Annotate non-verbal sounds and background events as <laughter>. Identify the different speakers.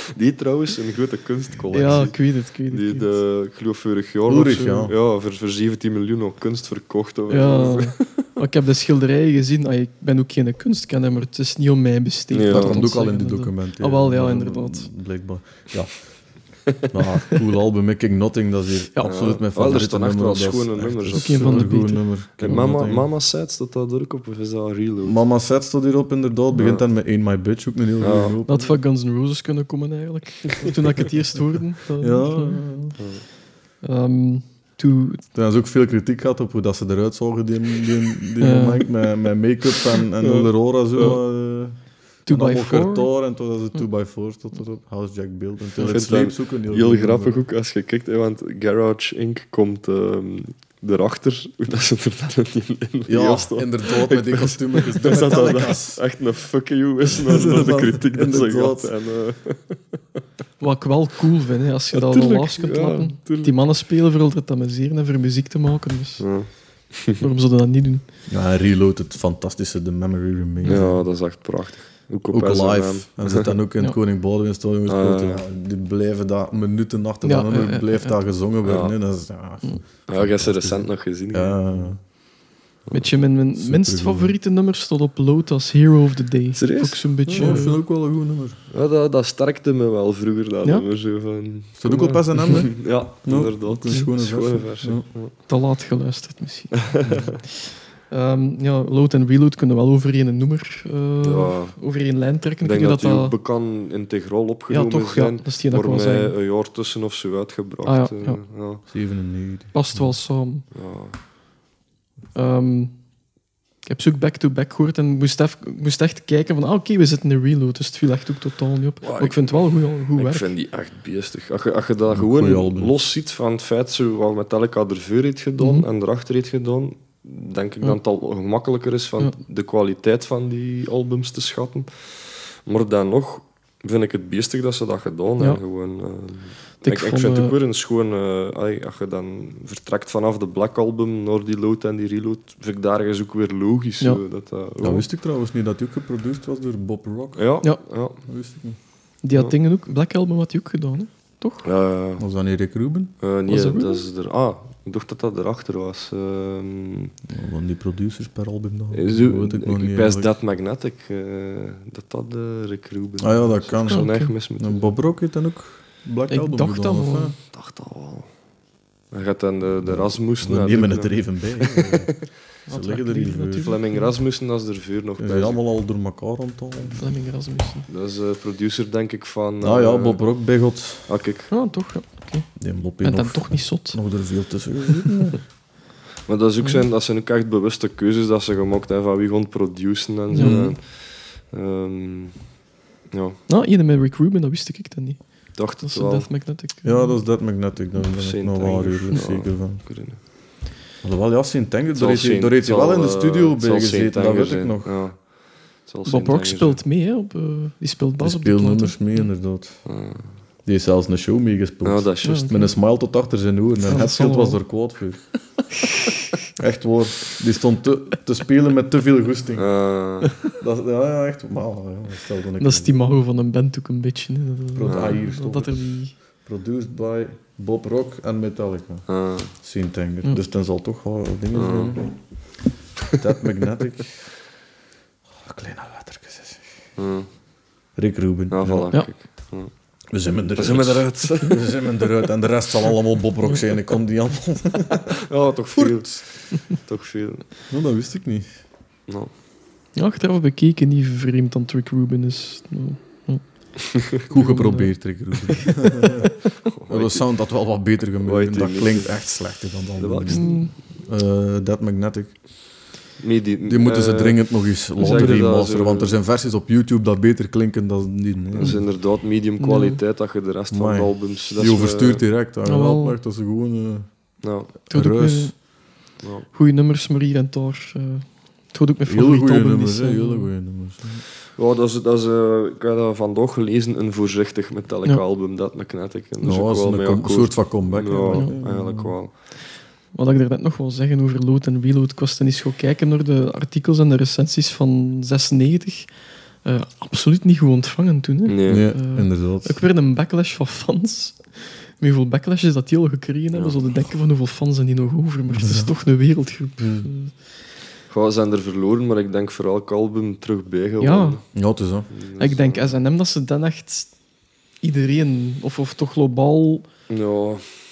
Speaker 1: Die trouwens een grote kunstcollectie.
Speaker 2: Ja, ik weet het, ik weet het.
Speaker 1: die
Speaker 2: ik weet het.
Speaker 1: de, ik geloof vorig jaar of
Speaker 3: Vorig
Speaker 1: zo,
Speaker 3: jaar.
Speaker 1: voor, voor 17 miljoen op kunst verkocht.
Speaker 3: eh,
Speaker 1: of-
Speaker 3: <laughs>
Speaker 2: Ja,
Speaker 1: <laughs>
Speaker 2: maar ik heb de schilderijen gezien. Ah, ik ben ook geen kunstkenner, maar het is niet om mij besteed.
Speaker 1: Nee,
Speaker 3: dat
Speaker 1: ja.
Speaker 3: komt ook al in die
Speaker 2: Zeggen, dat-
Speaker 3: documenten.
Speaker 2: Ah, wel, ja, inderdaad.
Speaker 3: Blijkbaar. Ja. Maar cool album, Making Nothing, dat is hier
Speaker 2: Ja.
Speaker 3: absoluut mijn
Speaker 1: Oh, daar
Speaker 3: favoriete
Speaker 1: staan echt
Speaker 3: nummer.
Speaker 1: wel
Speaker 3: dat is
Speaker 1: schone
Speaker 3: echt
Speaker 1: nummers
Speaker 3: een
Speaker 1: op.
Speaker 2: Ook een van de
Speaker 3: supergoed
Speaker 2: betere.
Speaker 3: nummer.
Speaker 1: Kijk, mama, mama Sites staat dat er ook op, of is dat Reload?
Speaker 3: Mama Set staat hierop, inderdaad. Begint
Speaker 1: Ja.
Speaker 3: dan met Ain't My Bitch, ook een heel
Speaker 1: Ja.
Speaker 3: goede groep.
Speaker 2: Dat had van Guns N' Roses kunnen komen eigenlijk. Toen ik het eerst hoorde. dat-
Speaker 3: Ja.
Speaker 2: Ehm, toen,
Speaker 3: Er is ook veel kritiek gehad op hoe dat ze eruit zagen, die, die, die
Speaker 2: Ja.
Speaker 3: moment, met, met make-up en, en onder oren zo. eh,
Speaker 2: Two
Speaker 3: en
Speaker 2: by
Speaker 3: allemaal
Speaker 2: Four.
Speaker 3: kartoor en totdat ze 2 by 4 tot erop. House Jack Build. En
Speaker 1: Ik
Speaker 3: Till It
Speaker 1: vind dat
Speaker 3: Sleeps ook een heel,
Speaker 1: Heel
Speaker 3: goed
Speaker 1: grappig
Speaker 3: nummer.
Speaker 1: ook als je kijkt, hè, want Garage Inc. komt ehm erachter <laughs> hoe dat ze er dan in, in de
Speaker 3: Ja,
Speaker 1: jas staan.
Speaker 3: inderdaad, <laughs> met die kostuumetjes. De
Speaker 1: <laughs> Dus dat dat
Speaker 3: Metallica's.
Speaker 1: echt een fuck you
Speaker 3: <laughs>
Speaker 1: is naar, naar de kritiek dat ze
Speaker 3: Inderdaad.
Speaker 1: gehad. En, eh,
Speaker 2: Wat ik wel cool vind, hè, als je dat al
Speaker 1: tuurlijk,
Speaker 2: last kunt
Speaker 1: ja,
Speaker 2: lappen.
Speaker 1: tuurlijk.
Speaker 2: Die mannen spelen vooral te amuseren en voor muziek te maken.
Speaker 1: <laughs>
Speaker 2: Dus
Speaker 1: ja.
Speaker 2: waarom zouden we dat niet doen?
Speaker 3: Ja, en Reload, het fantastische The Memory Remains.
Speaker 1: Ja, dat is echt prachtig. Ook op
Speaker 3: Ook live.
Speaker 1: SNM.
Speaker 3: En zit dan ook in
Speaker 2: <laughs>
Speaker 3: het
Speaker 2: Ja.
Speaker 3: Koning Boudewijn Stadion gespeeld.
Speaker 1: Ah,
Speaker 3: ja. Die blijven daar minuten achter
Speaker 2: Ja,
Speaker 3: dat
Speaker 2: <laughs>
Speaker 3: nummer
Speaker 2: ja, ja,
Speaker 3: blijft
Speaker 2: ja.
Speaker 3: daar gezongen worden.
Speaker 1: Ja.
Speaker 3: hè. Dat is, ja,
Speaker 1: Ja, ik heb ze recent nog gezien.
Speaker 3: ja.
Speaker 2: Beetje mijn, mijn
Speaker 3: Supergoed.
Speaker 2: minst favoriete nummer stond op Load als Hero of the Day.
Speaker 1: Serieus?
Speaker 2: Ook zo'n beetje... eh,
Speaker 3: Ja, ik vind het ook wel een goed nummer.
Speaker 1: Ja, dat, dat sterkte me wel vroeger, dat
Speaker 2: Ja?
Speaker 1: nummer zo van...
Speaker 3: Staat ook op SNM, hè?
Speaker 1: Ja,
Speaker 3: Ja,
Speaker 1: inderdaad.
Speaker 3: dat is een schone versie.
Speaker 1: versie.
Speaker 3: Ja.
Speaker 1: Ja.
Speaker 2: Te laat geluisterd misschien. <laughs> Ehm, ja, load en reload kunnen wel over één nummer, eh,
Speaker 1: Ja.
Speaker 2: over één lijn trekken.
Speaker 1: Ik denk dat
Speaker 2: dat
Speaker 1: die
Speaker 2: dat...
Speaker 1: ook bekend integraal
Speaker 2: Ja,
Speaker 1: opgenomen
Speaker 2: toch, ja,
Speaker 1: zijn.
Speaker 2: dat is die dat ik
Speaker 1: Voor
Speaker 2: wil
Speaker 1: mij eh,
Speaker 2: zeggen.
Speaker 1: een jaar tussen of zo uitgebracht.
Speaker 2: Ah, ja,
Speaker 1: eh,
Speaker 2: ja.
Speaker 1: ja.
Speaker 3: 97.
Speaker 2: Past wel samen.
Speaker 1: Ja.
Speaker 2: Ehm, Ik heb ze ook back-to-back gehoord en moest, ef- moest echt kijken van, ah, oké, we zitten in reload, dus het viel echt ook totaal niet op.
Speaker 1: Wow,
Speaker 2: maar
Speaker 1: ik-
Speaker 2: ik vind het wel goed, goed
Speaker 1: Ik
Speaker 2: werk.
Speaker 1: vind die echt beestig. Als je, als je dat
Speaker 3: Een
Speaker 1: gewoon
Speaker 3: goeie album.
Speaker 1: los ziet van het feit zo wat Metallica ervoor heeft gedaan
Speaker 2: Mhm.
Speaker 1: en erachter heeft gedaan, denk ik
Speaker 2: Ja.
Speaker 1: dat het al gemakkelijker is van
Speaker 2: Ja.
Speaker 1: de kwaliteit van die albums te schatten. Maar dan nog vind ik het beestig dat ze dat gedaan
Speaker 2: Ja.
Speaker 1: hebben. Gewoon, eh,
Speaker 2: Ik
Speaker 1: ik, ik
Speaker 2: vond,
Speaker 1: vind het ook
Speaker 2: eh,
Speaker 1: weer een schoon... eh, ai, als je dan vertrekt vanaf de Black Album naar die load en die reload, vind ik daar is ook weer logisch.
Speaker 2: Ja.
Speaker 1: zo, dat, dat-
Speaker 3: Dat wist ik trouwens niet, dat die ook geproduceerd was door Bob Rock.
Speaker 1: Ja, ja.
Speaker 2: Ja.
Speaker 1: ja.
Speaker 3: Dat wist ik niet.
Speaker 2: Die had
Speaker 1: Ja.
Speaker 2: dingen ook, Black Album had die ook gedaan, hè? toch?
Speaker 1: Eh,
Speaker 3: Was dat niet Rick Rubin?
Speaker 1: eh, nee,
Speaker 2: Was dat
Speaker 1: dat,
Speaker 2: goed?
Speaker 1: is er... Ah, ik dacht dat dat erachter was. Ehm, eh,
Speaker 3: Ja, Van die producers per album nog.
Speaker 1: Zo,
Speaker 3: Dat weet
Speaker 1: ik
Speaker 3: nog
Speaker 1: ik
Speaker 3: niet
Speaker 1: pijs
Speaker 3: eigenlijk.
Speaker 1: dat Magnetic, eh, dat dat de Rick Rubin
Speaker 3: Ah ja, dat
Speaker 1: was.
Speaker 3: kan. Nou.
Speaker 1: Ik zou
Speaker 2: Oké.
Speaker 1: echt mis moeten
Speaker 3: En Bob Rock heeft dan ook Black
Speaker 2: Ik
Speaker 3: Album
Speaker 2: dacht
Speaker 3: gedaan,
Speaker 2: dat
Speaker 3: of,
Speaker 2: wel.
Speaker 3: hè?
Speaker 1: zijn. Ik dacht dat wel. Hij gaat dan de, de Rasmussen...
Speaker 3: We
Speaker 1: naar
Speaker 3: nemen
Speaker 1: de-
Speaker 3: het er
Speaker 1: <laughs>
Speaker 3: even bij. hè.
Speaker 2: Had
Speaker 3: liggen
Speaker 2: Black
Speaker 3: er hier
Speaker 2: Leaf
Speaker 3: voor.
Speaker 1: Fleming Rasmussen, dat is er vuur nog
Speaker 3: Ze
Speaker 1: bij.
Speaker 3: zijn allemaal al door elkaar aan het halen.
Speaker 2: Fleming Rasmussen.
Speaker 1: Dat is eh, producer, denk ik, van...
Speaker 3: Nou ja,
Speaker 1: eh,
Speaker 3: Bob Rock, bij god.
Speaker 1: Ah, kijk.
Speaker 2: Ja, toch, ja.
Speaker 3: Die Bob
Speaker 2: Ik ben
Speaker 3: heeft
Speaker 2: dan
Speaker 3: nog,
Speaker 2: toch niet zot.
Speaker 3: nog er veel tussen
Speaker 1: <laughs>
Speaker 3: gezeten.
Speaker 1: Maar dat, is ook zijn, dat zijn ook echt bewuste keuzes dat ze gemaakt hebben van wie gewoon produceren en zo.
Speaker 2: Ja.
Speaker 1: En, ehm, ja,
Speaker 2: Nou, hier met Rick Rubin, dat wist ik dan niet.
Speaker 1: ik dacht
Speaker 2: Dat
Speaker 1: het
Speaker 2: is een
Speaker 1: wel.
Speaker 2: Death Magnetic. eh,
Speaker 3: Ja, dat is Dead Magnetic, daar ben ik
Speaker 1: Saint
Speaker 3: nog wel
Speaker 1: Anger,
Speaker 3: redelijk
Speaker 1: ja.
Speaker 3: zeker van.
Speaker 1: Ik weet het niet.
Speaker 3: Alhoewel, ja, Sint Anger, daar
Speaker 1: Het
Speaker 3: heeft
Speaker 1: zal
Speaker 3: hij- daar heeft hij
Speaker 1: Saint-
Speaker 3: wel in de
Speaker 1: zal, eh,
Speaker 3: studio
Speaker 1: het
Speaker 3: bij
Speaker 1: zal
Speaker 3: gezeten,
Speaker 1: Saint
Speaker 3: dat
Speaker 1: Anger
Speaker 3: weet ik
Speaker 1: zijn.
Speaker 3: nog.
Speaker 1: Ja. Het zal
Speaker 2: Bob
Speaker 1: Saint
Speaker 2: Rock
Speaker 1: Anger
Speaker 2: speelt mee, hè, op, eh, die speelt
Speaker 3: Die
Speaker 2: bas op de
Speaker 3: speelnummers
Speaker 2: platen.
Speaker 3: mee, inderdaad.
Speaker 1: zijn. Ah.
Speaker 3: Die heeft zelfs een show meegespeeld.
Speaker 1: Ja, dat is juist.
Speaker 2: Ja.
Speaker 3: Met een smile tot achter zijn oren.
Speaker 2: Ja,
Speaker 3: En
Speaker 2: dat
Speaker 3: Hetfield
Speaker 2: zal
Speaker 3: was
Speaker 2: wel.
Speaker 3: er kwaad voor. <laughs> Echt waar. Die stond te, te spelen met te veel goesting.
Speaker 1: Eh,
Speaker 3: Dat, ja, ja, echt. Maar, ja, stel dan ik
Speaker 2: Dat is die mago van een band ook een beetje. Hè. Dat,
Speaker 3: Pro-
Speaker 2: dat-
Speaker 3: ah, hier
Speaker 2: dat,
Speaker 3: stond
Speaker 2: dat er
Speaker 3: het.
Speaker 2: die...
Speaker 3: Produced by Bob Rock en Metallica.
Speaker 1: eh.
Speaker 3: Saint Anger.
Speaker 2: Ja.
Speaker 3: Dus dan zal toch wel dingen
Speaker 1: Ja.
Speaker 3: zijn. Ted Magnetic. Oh, kleine lettertjes. hè, zeg.
Speaker 1: Ja,
Speaker 3: Rick Rubin.
Speaker 1: ja, voilà,
Speaker 2: Ja.
Speaker 1: kijk.
Speaker 3: We zijn met
Speaker 1: We zijn met eruit.
Speaker 3: We zijn met eruit. En de rest zal allemaal Bob Rock zijn. Ik kon die allemaal...
Speaker 1: Ja, toch veel. toch veel.
Speaker 3: Nou, dat wist ik niet.
Speaker 1: Nou,
Speaker 2: Ja, achteraf bekeken, niet vreemd aan Rick Rubin is. Nou, ja.
Speaker 3: Goed geprobeerd, Rick Rubin.
Speaker 1: <laughs> wat
Speaker 3: De sound had wel wat beter
Speaker 1: White
Speaker 3: gemaakt. Dat
Speaker 1: Team.
Speaker 3: klinkt echt slechter dan
Speaker 1: De
Speaker 3: dat.
Speaker 1: welke?
Speaker 2: Mm,
Speaker 3: Eh Dead Magnetic.
Speaker 1: nee, die,
Speaker 3: Die moeten ze
Speaker 1: eh,
Speaker 3: dringend nog eens laten
Speaker 1: zeker dat
Speaker 3: remasteren,
Speaker 1: ze- Mm,
Speaker 3: want er zijn versies op YouTube dat beter klinken dan die.
Speaker 1: Dat is inderdaad medium kwaliteit dat je de rest van
Speaker 3: Amai.
Speaker 1: de albums... dat
Speaker 3: Die
Speaker 1: is,
Speaker 3: overstuurt
Speaker 1: eh,
Speaker 3: direct. Dat
Speaker 2: Jawel.
Speaker 3: maakt dat ze gewoon eh,
Speaker 1: Nou,
Speaker 2: het wordt ook
Speaker 3: Ruis.
Speaker 2: met
Speaker 1: nou.
Speaker 2: goede nummers, maar hier en daar. eh, het wordt ook met
Speaker 3: eh hele
Speaker 2: favoriete
Speaker 3: goede
Speaker 2: album
Speaker 3: nummers. hè,
Speaker 2: zijn.
Speaker 3: Hele goede nummers.
Speaker 1: Ja, dat is, dat is, eh, ik heb dat vandaag gelezen, een voorzichtig Metallica
Speaker 2: Ja.
Speaker 1: album, dat Magnetic. En daar
Speaker 3: Nou,
Speaker 1: is
Speaker 3: dat
Speaker 1: ook
Speaker 3: is
Speaker 1: wel
Speaker 3: een
Speaker 1: mee
Speaker 3: com-
Speaker 1: akkoord.
Speaker 3: soort van comeback. hè,
Speaker 1: Ja,
Speaker 3: want, eh,
Speaker 1: eigenlijk wel.
Speaker 2: Wat ik er net nog wil zeggen over load en reload, ik was dan eens gaan kijken naar de artikels en de recensies van 96. Eh, absoluut niet goed ontvangen toen. Hè.
Speaker 1: Nee.
Speaker 3: Nee,
Speaker 2: Eh,
Speaker 3: inderdaad.
Speaker 2: Ook weer een backlash van fans. Maar hoeveel backlash is dat die al gekregen hebben?
Speaker 1: Ja.
Speaker 2: Zouden denken van hoeveel fans zijn die nog over? Maar het is toch een wereldgroep.
Speaker 3: Hmm.
Speaker 2: Eh,
Speaker 1: Ja, ze zijn er verloren, maar ik denk voor elk album terug
Speaker 2: Ja.
Speaker 1: bijgewonnen.
Speaker 3: Ja, het is zo.
Speaker 2: ik denk S&M dat ze dan echt iedereen, of, of toch globaal,
Speaker 1: Ja,